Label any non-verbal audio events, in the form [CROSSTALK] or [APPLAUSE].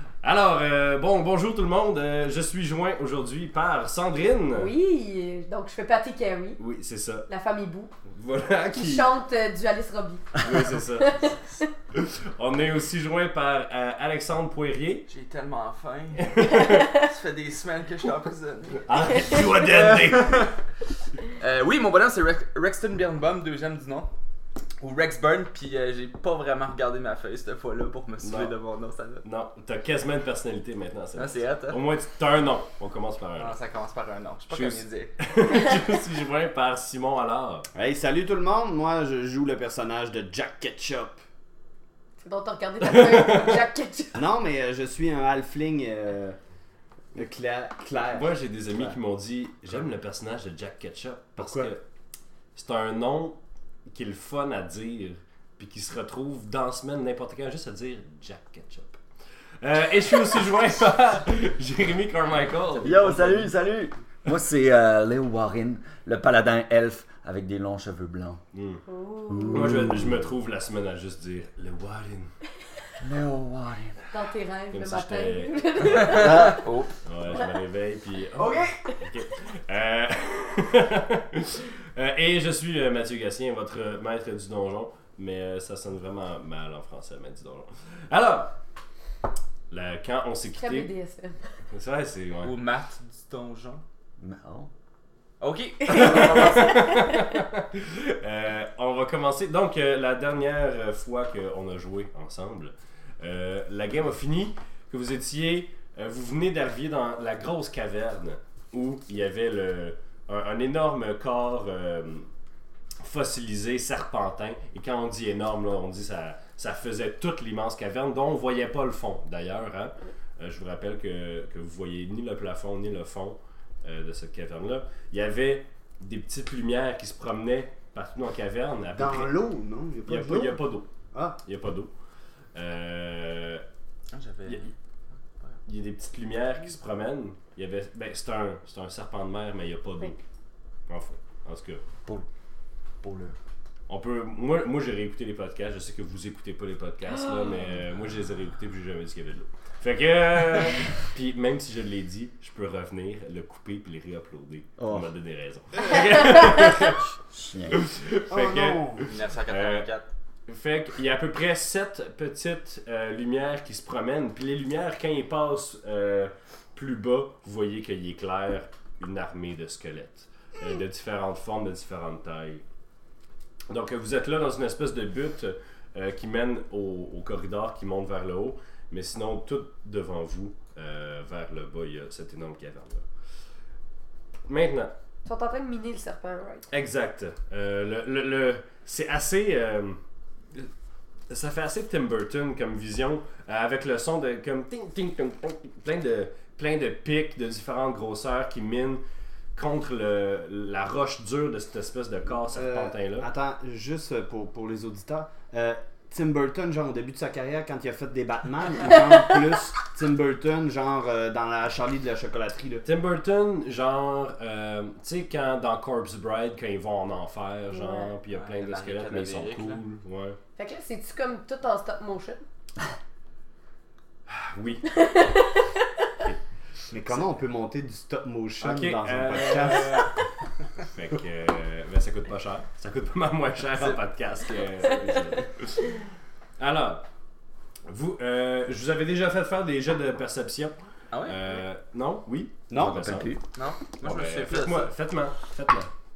Alors, euh, bon, bonjour tout le monde, euh, je suis joint aujourd'hui par Sandrine. Oui, euh, donc je fais Patty Carey, Oui, c'est ça. la femme Boo, Voilà qui qui. chante euh, du Alice Robbie. Oui, c'est ça. [LAUGHS] On est aussi joint par euh, Alexandre Poirier. J'ai tellement faim. [LAUGHS] Ça fait des semaines que je suis emprisonné. Ah, [LAUGHS] you are dead. Euh, oui, mon bonhomme, c'est Rex- Rexton Birnbaum, deuxième du nom. Ou Rex Burn, puis euh, j'ai pas vraiment regardé ma feuille cette fois-là pour me souvenir Non. de mon nom, ça va. Non, t'as quasiment une personnalité maintenant, c'est Ah, Non, c'est hot, hein? Au moins, tu- t'as un nom. On commence par un nom. Non, ça commence par un nom. Je sais pas Je comment sais. dire. [LAUGHS] je suis joint par Simon alors. Hey, salut tout le monde, moi je joue le personnage de Jack Ketchup. C'est dont t'as regardé ta [LAUGHS] feuille, Jack Ketchup. Non, mais euh, je suis un halfling euh, de cla- clair. Moi, j'ai des amis Ouais. qui m'ont dit j'aime le personnage de Jack Ketchup parce Pourquoi? que c'est un nom qui est le fun à dire puis qui se retrouve dans la semaine n'importe quand juste à dire Jack Ketchup. Euh, et je suis aussi [LAUGHS] joint par Jérémy Carmichael. Yo, salut, salut! Moi, c'est euh, Leo Warren, le paladin elfe avec des longs cheveux blancs. Moi, je, je me trouve la semaine à juste dire le Warren. Leo Warren. Dans tes rêves Comme le si matin. Ah. Oh. Ouais, je me réveille puis. oh, Ok! ok. Euh, [LAUGHS] euh, et je suis euh, Mathieu Gassien, votre euh, maître du donjon, mais euh, ça sonne vraiment mal en français, maître du donjon. Alors, là, quand on s'est Très hein. quitté, BDSM. c'est vrai, c'est ouais. Ou Matt du donjon. Non. [LAUGHS] Ok! Euh, on va commencer. Donc, euh, la dernière fois qu'on a joué ensemble, euh, la game a fini, que vous étiez... euh, vous venez d'arriver dans la grosse caverne où il y avait le, un, un énorme corps euh, fossilisé, serpentin. Et quand on dit énorme, là, on dit ça, ça faisait toute l'immense caverne dont on voyait pas le fond, d'ailleurs. hein. Euh, je vous rappelle que, que vous voyez ni le plafond ni le fond euh, de cette caverne-là. Il y avait des petites lumières qui se promenaient partout dans la caverne. à peu Dans près- l'eau, non Il Il n'y n'y a a pas- pas il y a d'eau. pas d'eau. Ah, Il n'y a pas d'eau. Euh, Ah, il y a- J'avais. il y a des petites lumières qui se promènent. Il y avait, ben, c'est un, c'est un serpent de mer, mais il n'y a pas d'eau. Oui. Enfin, en tout cas, Pour le. on peut. Moi, moi j'ai réécouté les podcasts. Je sais que vous écoutez pas les podcasts, Ah! là, mais euh, moi, je les ai réécoutés puis j'ai jamais dit qu'il y avait de l'eau. Fait que. [LAUGHS] euh, puis même si je l'ai dit, je peux revenir, le couper puis les réuploader. Oh. On m'a donné [LAUGHS] raison. Chien. oh [LAUGHS] Fait que- non 1984. Euh, Fait qu'il y a à peu près sept petites euh, lumières qui se promènent. Puis les lumières, quand ils passent euh, plus bas, vous voyez qu'il est clair une armée de squelettes. euh, de différentes formes, de différentes tailles. Donc euh, vous êtes là dans une espèce de butte euh, qui mène au, au corridor qui monte vers le haut. Mais sinon, tout devant vous, euh, vers le bas, il y a cette énorme caverne-là. Maintenant, Ils sont en train de miner le serpent, right? Exact. Euh, le, le- le- c'est assez. euh, ça fait assez Tim Burton comme vision, euh, avec le son de comme ting ting ting ting, ting, plein de plein de pics de différentes grosseurs qui minent contre le, la roche dure de cette espèce de corps serpentin là. Euh, Attends, juste pour, pour les auditeurs. euh, Tim Burton, genre au début de sa carrière, quand il a fait des Batman, ou genre plus Tim Burton, genre euh, dans la Charlie de la chocolaterie, là. Tim Burton, genre, euh, tu sais, quand dans Corpse Bride, quand ils vont en enfer, Ouais. genre, puis il y a Ouais, plein de la squelettes, marionnette mais ils sont d'Amérique, cool. là. Ouais. Fait que là, c'est-tu comme tout en stop motion? Ah, oui. Mais comment on peut monter du stop motion Ok, dans un euh, podcast [LAUGHS] Fait que euh, ben, ça coûte pas cher. Ça coûte pas mal moins cher en podcast que. Alors, vous, euh, je vous avais déjà fait faire des jets de perception. Ah ouais? Euh, non Oui Non, me Rappelle semble. plus. Non? Moi, je Bon, me ben, suis fait Faites-moi, ça. faites-moi, faites-moi.